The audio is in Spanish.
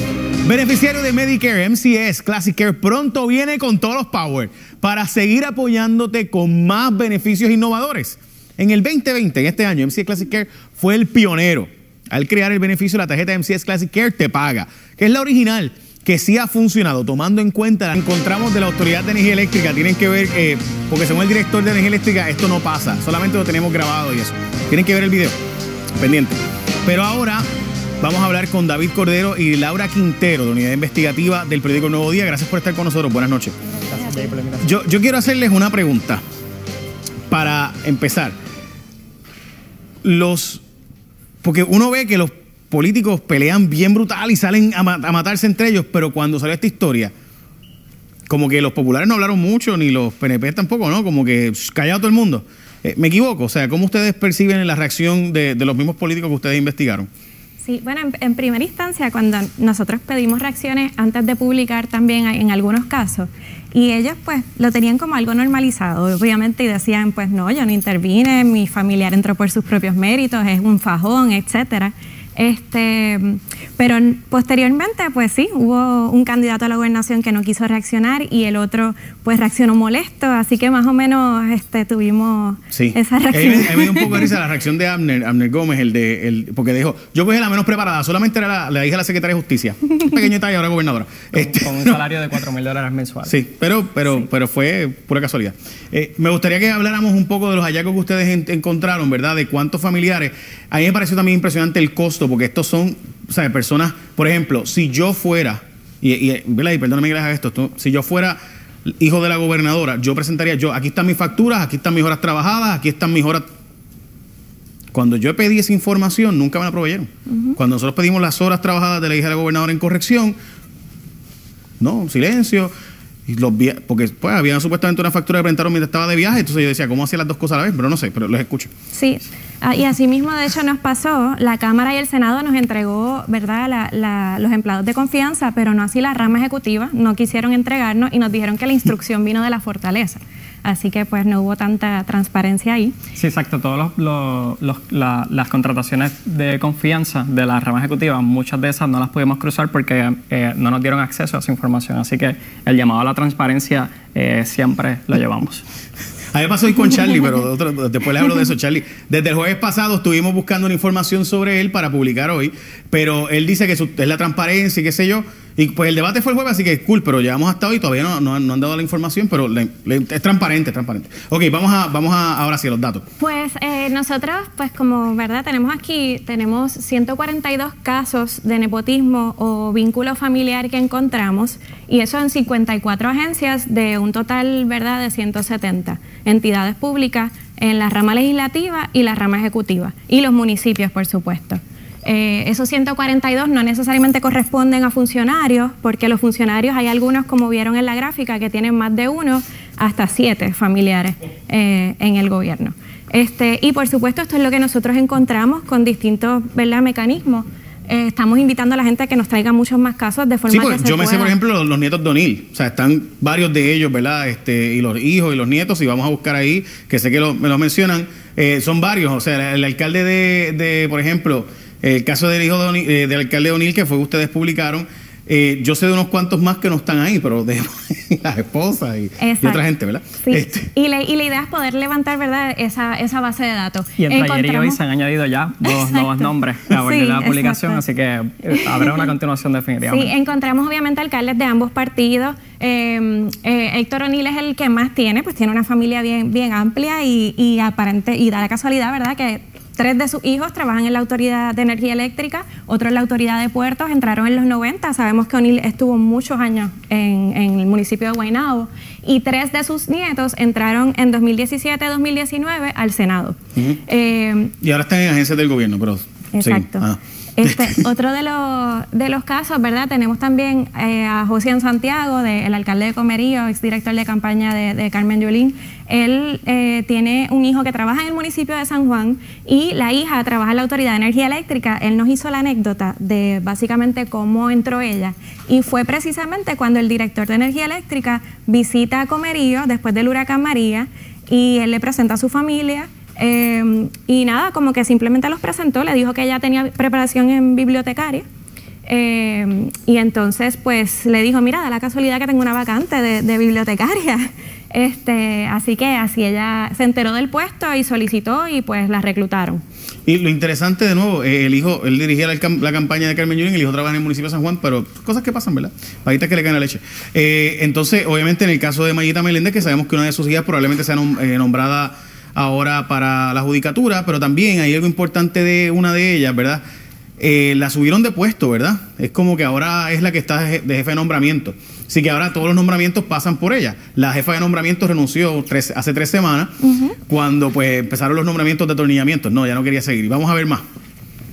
Beneficiario de Medicare, MCS Classic Care, pronto viene con todos los power para seguir apoyándote con más beneficios innovadores. En el 2020, en este año, MCS Classic Care fue el pionero. Al crear el beneficio, la tarjeta MCS Classic Care te paga, que es la original, que sí ha funcionado, tomando en cuenta, encontramos de la Autoridad de Energía Eléctrica, tienen que ver, eh, porque según el director de Energía Eléctrica, esto no pasa, solamente lo tenemos grabado y eso. Tienen que ver el video, pendiente. Pero ahora vamos a hablar con David Cordero y Laura Quintero, de Unidad Investigativa del periódico Nuevo Día. Gracias por estar con nosotros, buenas noches. Yo, yo quiero hacerles una pregunta para empezar los. Porque uno ve que los políticos pelean bien brutal y salen a, matarse entre ellos, pero cuando salió esta historia, como que los populares no hablaron mucho, ni los PNP tampoco, ¿no? Como que callado todo el mundo. Eh, ¿Me equivoco? O sea, ¿cómo ustedes perciben la reacción de, de los mismos políticos que ustedes investigaron? Sí, bueno, en, primera instancia, cuando nosotros pedimos reacciones antes de publicar también en algunos casos, y ellos pues lo tenían como algo normalizado, obviamente, y decían, pues no, yo no intervine, mi familiar entró por sus propios méritos, es un fajón, etcétera. Este, pero posteriormente, pues sí, hubo un candidato a la gobernación que no quiso reaccionar y el otro, pues reaccionó molesto, así que más o menos este, tuvimos esa reacción. Mí, me dio un poco de risa la reacción de Abner, Abner Gómez, el de, el, porque dijo, yo fui la menos preparada, solamente era la, dije a la secretaria de Justicia, un pequeño detalle, ahora gobernadora. Con, este, un salario de 4 mil dólares mensuales. Sí, pero, pero, pero fue pura casualidad. Eh, me gustaría que habláramos un poco de los hallazgos que ustedes encontraron, ¿verdad? De cuántos familiares. A mí me pareció también impresionante el costo, porque estos son o sea, personas, por ejemplo, si yo fuera, y, y, y perdóname que les haga esto, si yo fuera hijo de la gobernadora, yo presentaría yo, aquí están mis facturas, aquí están mis horas trabajadas, aquí están mis horas... Cuando yo pedí esa información, nunca me la proveyeron. Cuando nosotros pedimos las horas trabajadas de la hija de la gobernadora en corrección, no, silencio. Y los porque pues había supuestamente una factura que presentaron mientras estaba de viaje, entonces yo decía, ¿cómo hacía las dos cosas a la vez? Pero no sé, pero los escucho. Sí, y así mismo de hecho nos pasó, la Cámara y el Senado nos entregó, ¿verdad?, los empleados de confianza, pero no así la rama ejecutiva, no quisieron entregarnos y nos dijeron que la instrucción vino de la fortaleza. Así que pues no hubo tanta transparencia ahí. Sí, exacto. Todas las contrataciones de confianza de la rama ejecutiva, muchas de esas no las pudimos cruzar porque eh, no nos dieron acceso a esa información. Así que el llamado a la transparencia eh, siempre lo llevamos. A mí me pasó hoy con Charlie, pero después le hablo de eso, Charlie. Desde el jueves pasado estuvimos buscando una información sobre él para publicar hoy, pero él dice que es la transparencia y qué sé yo. Y pues el debate fue el jueves, así que cool, pero llevamos hasta hoy, todavía no, no, han dado la información, pero es transparente, transparente. Ok, vamos a, vamos a ahora sí a los datos. Pues eh, nosotros, pues como verdad, tenemos aquí, tenemos 142 casos de nepotismo o vínculo familiar que encontramos, y eso en 54 agencias de un total, verdad, de 170 entidades públicas en la rama legislativa y la rama ejecutiva, y los municipios, por supuesto. Eh, esos 142 no necesariamente corresponden a funcionarios, porque los funcionarios hay algunos, como vieron en la gráfica, que tienen más de uno hasta siete familiares eh, en el gobierno. Este, y por supuesto esto es lo que nosotros encontramos con distintos mecanismos. Eh, estamos invitando a la gente a que nos traiga muchos más casos de forma sí, pues, yo me sé, por ejemplo, los, nietos de O'Neill. O sea, están varios de ellos, ¿verdad? Este, y los hijos y los nietos, y vamos a buscar ahí, que sé que me lo mencionan, son varios. O sea, el, alcalde de, de, por ejemplo, el caso del hijo de eh, del alcalde O'Neill, que fue que ustedes publicaron, eh, yo sé de unos cuantos más que no están ahí, pero de las esposas y, otra gente, ¿verdad? Sí. Este. Y, la, y, la, idea es poder levantar, ¿verdad?, esa, esa base de datos. Y entre ayer y hoy se han añadido ya dos nuevos nombres a sí, de la publicación, así que eh, habrá una continuación definitivamente. Sí, encontramos obviamente alcaldes de ambos partidos. Eh, Héctor O'Neill es el que más tiene, pues tiene una familia bien, bien amplia y, y aparente, y da la casualidad, ¿verdad?, que Tres de sus hijos trabajan en la Autoridad de Energía Eléctrica, otro en la Autoridad de Puertos, entraron en los 90. Sabemos que O'Neill estuvo muchos años en, el municipio de Guaynabo. Y tres de sus nietos entraron en 2017-2019 al Senado. Eh, y ahora están en agencias del gobierno, pero... Exacto. Ah. Este, otro de los, de los casos, ¿verdad? Tenemos también eh, a José Santiago, el alcalde de Comerío, exdirector de campaña de, Carmen Yulín. Él eh, tiene un hijo que trabaja en el municipio de San Juan y la hija trabaja en la Autoridad de Energía Eléctrica. Él nos hizo la anécdota de básicamente cómo entró ella. Y fue precisamente cuando el director de Energía Eléctrica visita a Comerío después del huracán María y él le presenta a su familia Em, y nada, como que simplemente los presentó, le dijo que ella tenía preparación en bibliotecaria. Em, y entonces, pues le dijo: Mira, da la casualidad que tengo una vacante de, bibliotecaria. Este, así que así ella se enteró del puesto y solicitó y pues la reclutaron. Y lo interesante de nuevo, eh, el hijo, él dirigía la, campaña de Carmen Yulín, el hijo trabaja en el municipio de San Juan, pero cosas que pasan, ¿verdad? Pajitas que le caen la leche. Eh, entonces, obviamente, en el caso de Mayita Meléndez, que sabemos que una de sus hijas probablemente sea eh, nombrada ahora para la judicatura, pero también hay algo importante de una de ellas, ¿verdad? Eh, la subieron de puesto, ¿verdad? Es como que ahora es la que está de jefe de nombramiento. Así que ahora todos los nombramientos pasan por ella. La jefa de nombramiento renunció hace tres semanas, cuando pues empezaron los nombramientos de atornillamiento. No, ya no quería seguir. Vamos a ver más.